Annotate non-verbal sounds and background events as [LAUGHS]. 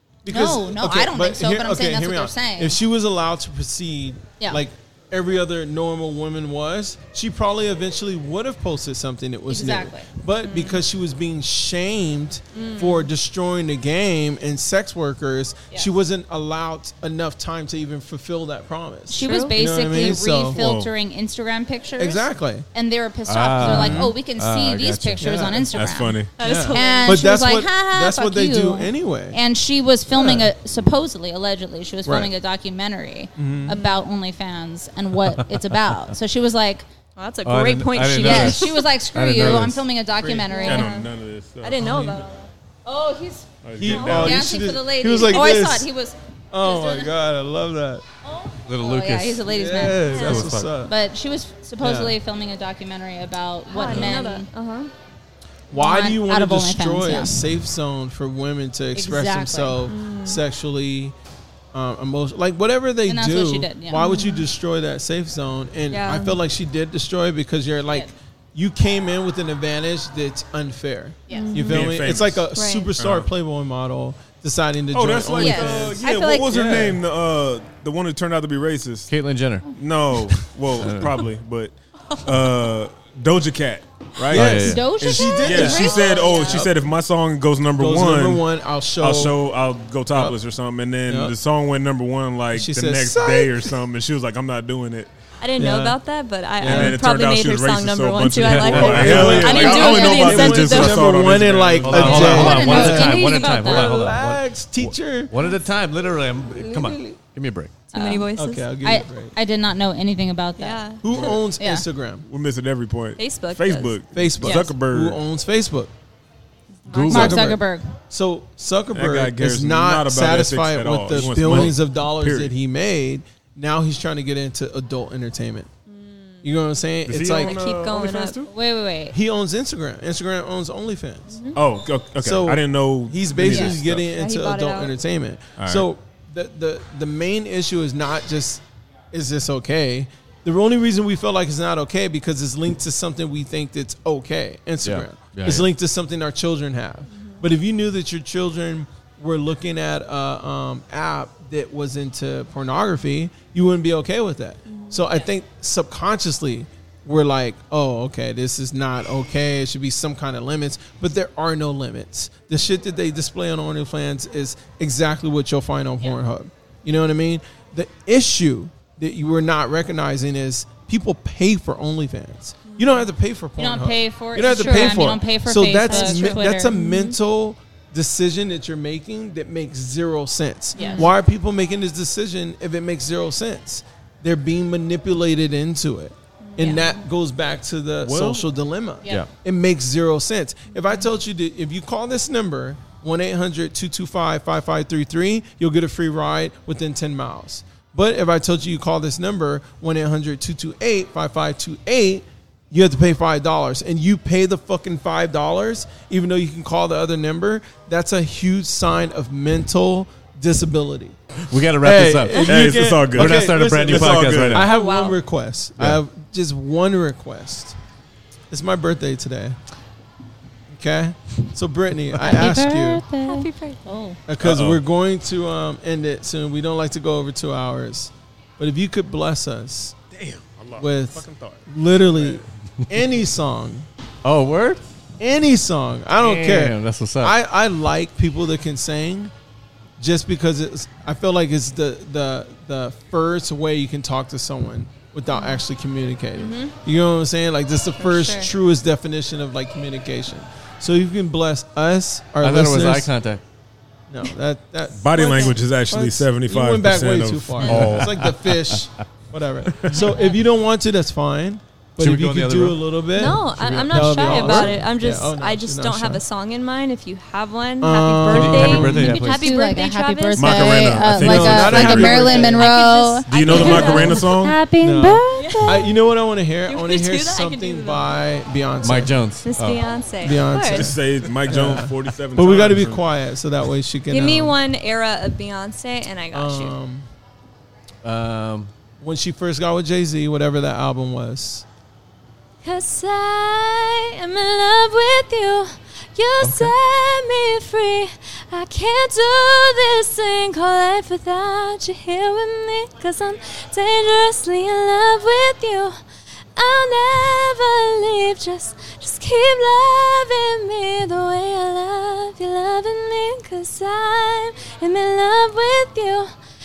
No, no, I don't think so, but I'm saying that's hear what me they're out. saying. If she was allowed to proceed, Yeah. like every other normal woman was, she probably eventually would have posted something that was Exactly. Mm. new. But because she was being shamed for destroying the game and sex workers, Yeah. she wasn't allowed enough time to even fulfill that promise. She was True. You know what I basically mean? So- refiltering Instagram pictures. exactly. And they were pissed off. They're like, oh, we can see Ah, these gotcha. pictures Yeah. on Instagram. That's funny. That is Yeah. hilarious. And But she was that's like, what- ha, ha, that's fuck what they you. do anyway. And she was filming Yeah. a supposedly, allegedly, she was Right. Mm-hmm. filming a documentary about OnlyFans and what it's about. So she was like, Well, that's a Oh, I great didn't- point I she didn't know did. yes, that. she was like, screw didn't you, know I'm this. filming a documentary. I don't know none of this stuff. I didn't know about all Oh, he's I was He- getting oh, down. you dancing for should've- the ladies. he was like oh, I this. saw it. He was. Oh he was my doing- god, I love that. Little Oh, Lucas. yeah, he's a ladies' man. Yeah, That that's was what's fun. up. But she was supposedly Yeah. filming a documentary about Oh, I what didn't know men. that. Uh-huh. Why want do you out want to of OnlyFans, destroy yeah. a safe zone for women to express Exactly. Mm. themselves sexually, um, emotionally, like whatever they And that's do? what she did, yeah. Mm-hmm. Why would you destroy that safe zone? And Yeah. I feel like she did destroy it because you're like, did. you came in with an advantage that's unfair. Yes. You feel Mm-hmm. Being me? famous. It's like a Right. superstar Uh-huh. Playboy model deciding to Oh, join that's like Yes. uh, OnlyFans. I yeah. feel What like- was her Yeah. name? The uh, the one who turned out to be racist. Caitlyn Jenner. No, well, probably, but uh, Doja Cat, right? Yeah, yeah, yeah. Doja And she Cat? did. Yeah, she Really? said, "Oh, she said if my song goes number Goes one, number one, I'll show. I'll show, I'll go topless or something." And then Yep. the song went number one like She the said, next "Psych." day or something, and she was like, "I'm not doing it." I didn't Yeah. know about that, but I, Yeah. I And it probably turned out made she her was racist song number to a one bunch too. of I people. like Like, it. hell yeah. I didn't Like, do I only know anything about except that just that- because I saw it number on one in Instagram. like Hold on, hold on, hold on. One at a time. One at a time. Hold on, hold on. One, Relax, teacher. one at a time. Literally. I'm, come on. Give me a break. Too many voices. Okay, I'll give you I, a break. I did not know anything about that. Yeah. Who owns Yeah. Instagram? We're missing every point. Facebook does. Facebook, Facebook. Yes. Zuckerberg. Who owns Facebook? Google. Mark Zuckerberg. Zuckerberg. So guy Zuckerberg cares is not not, about ethics satisfied at all. with He the wants billions money. of dollars Period. that he made. Now he's trying to get into adult entertainment. You know what I'm saying? Does it's he like They own, keep uh, going OnlyFans up. too? Wait, wait, wait. he owns Instagram. Instagram owns OnlyFans. Oh, o- okay. So I didn't He's know any of this basically stuff. getting Mm-hmm. he into bought it adult out. entertainment. right. So the, the the main issue is not just is this okay. The only reason we feel like it's not okay because it's linked to something we think that's okay. Instagram. Yeah, it's yeah. linked to something our children have. But if you knew that your children were looking at a um, app that was into pornography, you wouldn't be okay with that. Mm-hmm. So I think subconsciously we're like, oh, okay, this is not okay. It should be some kind of limits, but there are no limits. The shit that they display on OnlyFans is exactly what you'll find on Pornhub. You know what I mean? The issue that you were not recognizing is people pay for OnlyFans. You don't have to pay for Pornhub. You don't pay for Uh-huh. You don't have to pay Instagram, for you it. don't pay for so that's Facebook, me- Twitter. Mm-hmm. that's a mental decision that you're making that makes zero sense. Yes. Why are people making this decision if it makes zero sense? They're being manipulated into it. And Yeah. that goes back to the Well- social dilemma. Yeah. It makes zero sense. If I told you that if you call this number, 1 800 225 5533, you'll get a free ride within 10 miles. But if I told you you call this number, 1 800 228 5528, you have to pay $5. And you pay the fucking $5, even though you can call the other number, that's a huge sign of mental disability. We got to wrap this Hey, up. if Hey, it's, it's all good. We're Okay, not starting a brand new it's all podcast good. right I now. have Wow. one request. I Yeah. have just one request. It's my birthday today. Okay, so Brittany, I ask you Happy birthday. Oh, because Uh-oh. we're going to um, end it soon. We don't like to go over two hours, but if you could bless us Damn, I lost With- my fucking thought. literally any song, Oh, word? any song, I don't Damn, care. That's what's up. I, I like people that can sing, just because it's. I feel like it's the the the first way you can talk to someone without actually communicating. You know what I'm saying? Like this is the first Mm-hmm. sure. truest definition of like communication. So you can bless us, our I thought it listeners. was eye contact. No, that that Body what? language is actually What? seventy You five went back way percent of too far. all. It's like the [LAUGHS] fish, whatever. So if you don't want to, that's fine. But Should we if you go in the could other do room? a little bit, No, I, I'm That not would be shy awesome. about it. I'm Yeah, just, oh, no, I she's just not don't shy. have a song in mind. If you have Um, one, happy birthday. Happy birthday, yeah, please. happy do like birthday, a happy Travis. birthday, Macarena, I uh, think. like No, a not like a happy Marilyn birthday. Monroe. just- Do you know the I can do Macarena [LAUGHS] that. song? Happy No. birthday. I, you know what I want to hear? I You want to could hear do that? I could do something that. by Beyonce. Mike Jones. Miss Oh. Beyonce. of Beyonce. course. Just say Mike Jones forty seven. But we got to be quiet so that way she can. Give me um, one era of Beyonce, and I got you. Um, Um, when she first got with Jay Z, whatever that album was. Cause I am in love with you. You set me free. I can't do this thing called life without you here with me. Cause I'm dangerously in love with you. I'll never leave. Just, just keep loving me the way I love you, loving me. Cause I'm am in love with you.